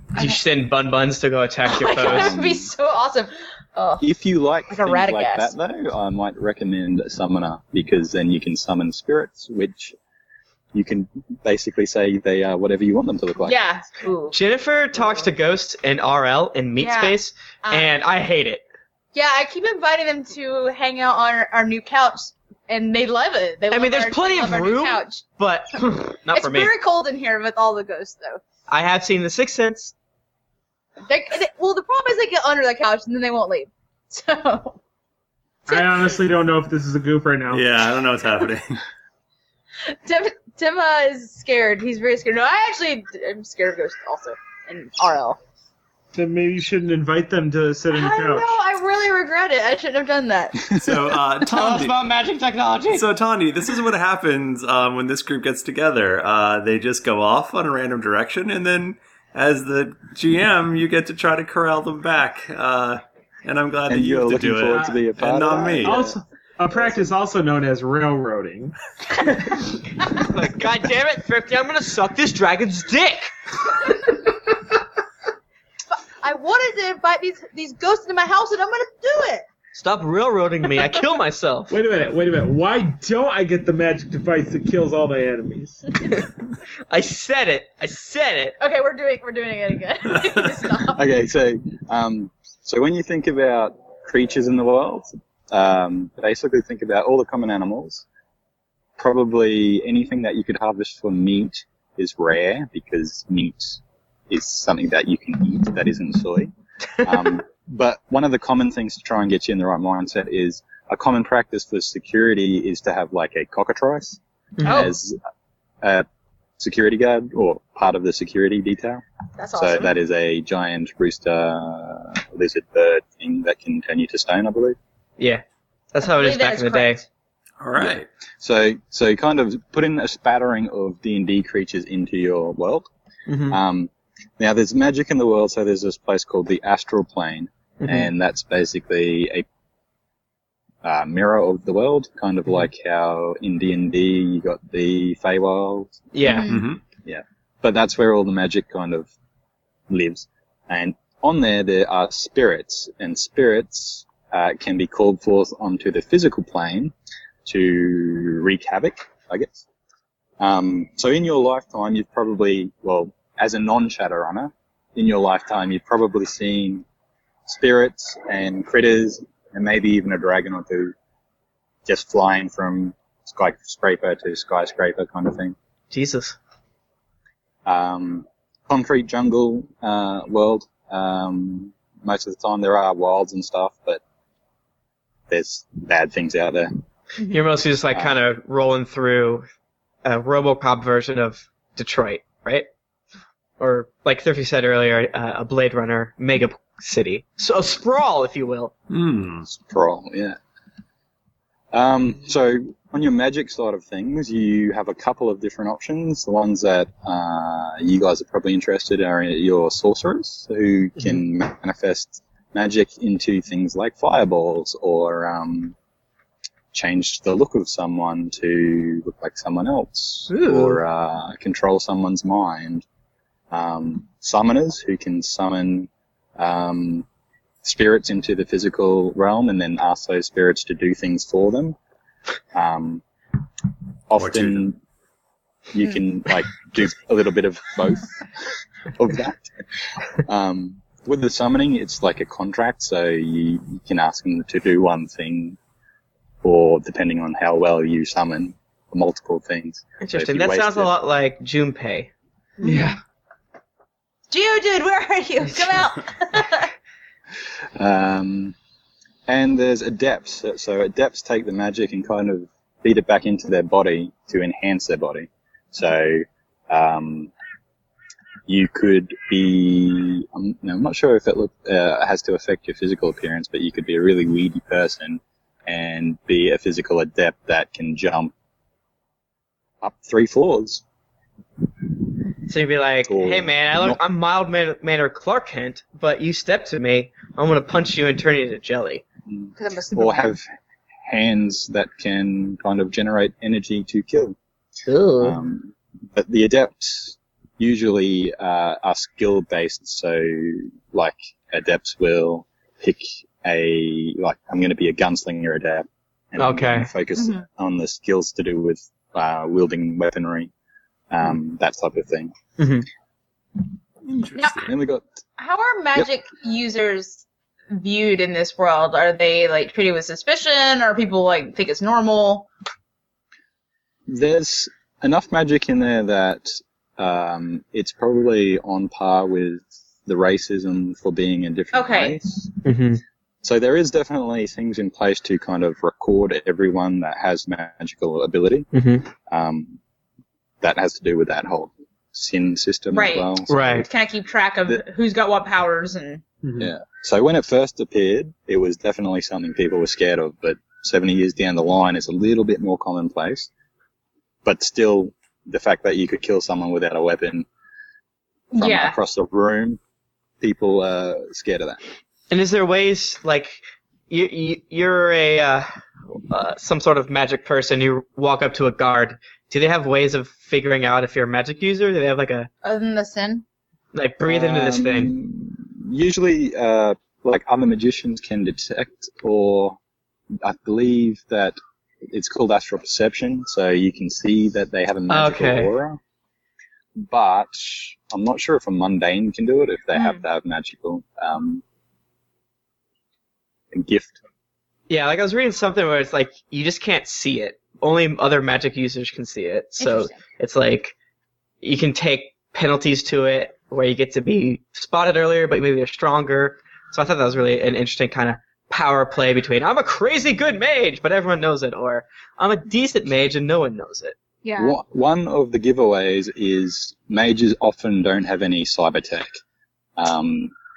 you send bun buns to go attack Oh your my god, foes. that would be so awesome. Oh, think. If you like, Like a things like Radagast. that, though, I might recommend a summoner because then you can summon spirits, which you can basically say they are whatever you want them to look like. yeah. Ooh. Jennifer talks to Ghost and RL in Meat Yeah. Space, Um, and I hate it. yeah, I keep inviting them to hang out on our, our new couch, and they love it. They mean, love there's our- plenty they of love our new room. couch. But not it's for me. very cold in here with all the ghosts, though. I have seen The Sixth Sense. They, they, well, the problem is they get under the couch and then they won't leave. So I honestly don't know if this is a goof right now. Yeah, I don't know what's happening. Tim, Tim uh, is scared. He's very scared. No, I actually am scared of ghosts also, and RL. Then maybe you shouldn't invite them to sit I on the know. couch. I really regret it. I shouldn't have done that. So, uh, Tandy, magic technology. so Tandy, this is what happens um, when this group gets together. Uh, they just go off on a random direction, and then as the GM, you get to try to corral them back. Uh, and I'm glad And that you you're have to looking do forward it. to be a part and of not that? me. Oh, Also, a practice also known as railroading. like, God damn it, Thrifty, I'm gonna suck this dragon's dick! I wanted to invite these these ghosts into my house, and I'm gonna do it. Stop railroading me, I kill myself. Wait a minute, wait a minute. Why don't I get the magic device that kills all my enemies? I said it, I said it. Okay, we're doing we're doing it again. Stop. Okay, so um, so when you think about creatures in the wild, um, basically think about all the common animals. Probably anything that you could harvest for meat is rare because meat is something that you can eat that isn't soy. Um, but one of the common things to try and get you in the right mindset is a common practice for security is to have like a cockatrice Oh, as a security guard or part of the security detail. That's So awesome. that is a giant rooster uh, lizard bird thing that can turn you to stone, I believe. Yeah, that's how it is That back is in the correct. day. All right. So so kind of putting a spattering of D and D creatures into your world. Mhm. Um, now there's magic in the world, so there's this place called the astral plane, Mhm. and that's basically a uh, mirror of the world, kind of like how in D and D you got the Feywild, Yeah. hmm but that's where all the magic kind of lives. And on there, there are spirits, and spirits uh, can be called forth onto the physical plane to wreak havoc, I guess. Um, so in your lifetime, you've probably, well, as a non-Shadowrunner, in your lifetime, you've probably seen spirits and critters, and maybe even a dragon or two, just flying from skyscraper to skyscraper kind of thing Jesus. um, concrete jungle uh, world. Um, most of the time, there are wilds and stuff, but there's bad things out there. You're mostly just like Uh, kind of rolling through a Robocop version of Detroit, right? Or like Thrifty said earlier, uh, a Blade Runner mega city. So a sprawl, if you will. Hmm. Sprawl, yeah. Um, so on your magic side of things, you have a couple of different options. The ones that uh, you guys are probably interested are your sorcerers, who can manifest magic into things like fireballs or um, change the look of someone to look like someone else, Ooh. or uh, control someone's mind. Um, summoners who can summon um, spirits into the physical realm and then ask those spirits to do things for them. Um, Or to often you can like do a little bit of both of that. Um, with the summoning, it's like a contract, so you, you can ask them to do one thing, or depending on how well you summon, multiple things. Interesting. you That waste sounds a it- lot like Junpei. Yeah. Geodude, where are you? Come out. Um, and there's adepts. So adepts take the magic and kind of feed it back into their body to enhance their body. So um, you could be. I'm, no, I'm not sure if it look, uh, has to affect your physical appearance, but you could be a really weedy person and be a physical adept that can jump up three floors. So you'd be like, Or "Hey man, I look, not- I'm mild man- mannered Clark Kent, but you step to me, I'm gonna punch you and turn you to jelly." Because I'm a or superman. have hands that can kind of generate energy to kill. Um, but the adepts usually uh, are skill based, so like adepts will pick a like I'm going to be a gunslinger adept, and I'm Okay. gonna focus Mhm. on the skills to do with uh, wielding weaponry, um, that type of thing. Interesting. Then we got How are magic users viewed in this world? Are they like treated with suspicion? Or people like think it's normal? there's enough magic in there that um, it's probably on par with the racism for being a different Okay. race. Mm-hmm. So there is definitely things in place to kind of record everyone that has magical ability. Mhm. Um, that has to do with that whole sin system Right. as well. Right. Kind of keep track of The- who's got what powers and So when it first appeared, it was definitely something people were scared of, but 70 years down the line, it's a little bit more commonplace. But still, the fact that you could kill someone without a weapon from yeah. across the room, people are scared of that. And is there ways like you, you you're a uh, uh, some sort of magic person? You walk up to a guard. Do they have ways of figuring out if you're a magic user? Do they have like a Other than the sin. like breathe into this Um, thing? Usually, uh, like other magicians can detect, or I believe that it's called astral perception, so you can see that they have a magical Okay. aura. But I'm not sure if a mundane can do it, if they Hmm. have to have magical um, gift. Yeah, like I was reading something where it's like you just can't see it. Only other magic users can see it. So Interesting. it's like you can take penalties to it where you get to be spotted earlier, but maybe you're stronger. So I thought that was really an interesting kind of power play between I'm a crazy good mage, but everyone knows it, or I'm a decent mage and no one knows it. Yeah. Wha- One of the giveaways is mages often don't have any cyber tech. Um,